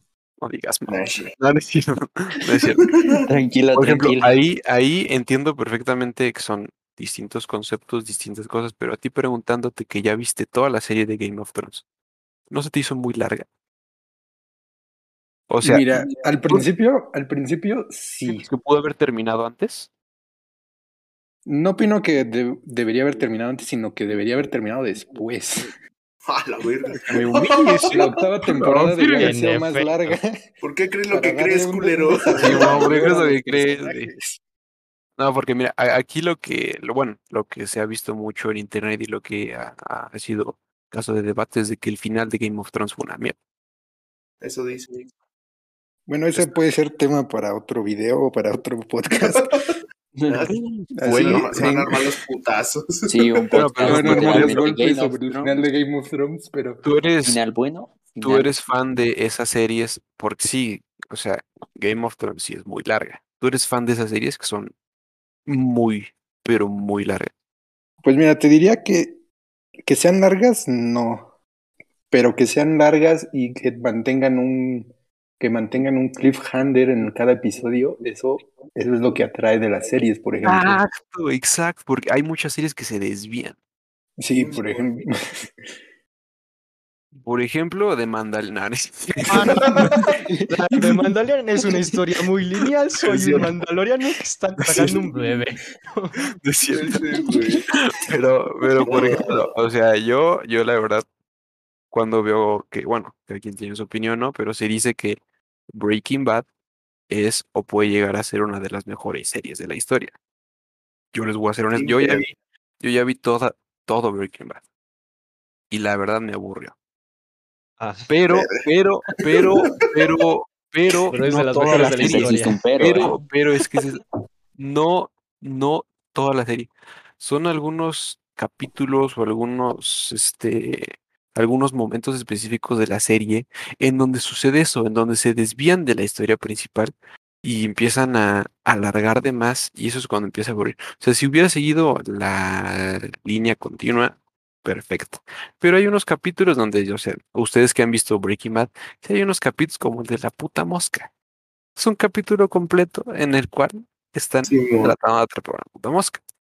No digas. No, no es cierto. No es cierto. Tranquila, Por ejemplo, tranquila. ahí, ahí entiendo perfectamente que son distintos conceptos, distintas cosas, pero a ti preguntándote que ya viste toda la serie de Game of Thrones, ¿no se te hizo muy larga? O sea, Mira, al principio, al principio sí. ¿sientes que pudo haber terminado antes? No opino que de- debería haber terminado antes, sino que debería haber terminado después. A la verga. Me humilles, La octava temporada haber en sido más larga. ¿Por qué crees lo que crees, un culero? Sí, hombre, mayor eso a que crees. No, porque mira, aquí lo que, lo bueno, lo que se ha visto mucho en internet y lo que ha, ha sido caso de debate es de que el final de Game of Thrones fue una mierda. Eso dice. Bueno, ese puede ser tema para otro video o para otro podcast. Así, Bueno, se van en- a armar los putazos. Sí, un Pero- podcast pero literalmente golpes sobre el final de Game of Thrones, pero Tú eres, Final bueno. tú eres fan de esas series porque sí, o sea, Game of Thrones sí es muy larga. Tú eres fan de esas series que son muy, pero muy largas. pues mira, te diría que que sean largas, no. Pero que sean largas y que mantengan un que mantengan un cliffhanger en cada episodio, eso, eso es lo que atrae de las series, por ejemplo. Exacto, exacto, porque hay muchas series que se desvían. Sí, por ejemplo. Por ejemplo, de Mandalorian. La de Mandalorian es una historia muy lineal. Soy un mandaloriano que está tragando un bebé. No es cierto. Sí, güey. Pero, pero por ejemplo, o sea, yo, yo la verdad, cuando veo que, bueno, cada quien tiene su opinión, ¿no? Pero se dice que Breaking Bad es o puede llegar a ser una de las mejores series de la historia. Yo les voy a ser honesto, yo ya vi, yo ya vi toda, todo Breaking Bad. Y la verdad me aburrió. Ah, Pero, pero, pero, pero, pero, Pero es de las de la un pero, Pero, ¿eh? pero es que es- no, no toda la serie. Son algunos capítulos o algunos, este, algunos momentos específicos de la serie en donde sucede eso, en donde se desvían de la historia principal y empiezan a alargar de más y eso es cuando empieza a aburrir. O sea, si hubiera seguido la línea continua, perfecto. Pero hay unos capítulos donde, o sea, ustedes que han visto Breaking Bad, hay unos capítulos como el de la puta mosca. Es un capítulo completo en el cual están tratando de atrapar a una puta mosca.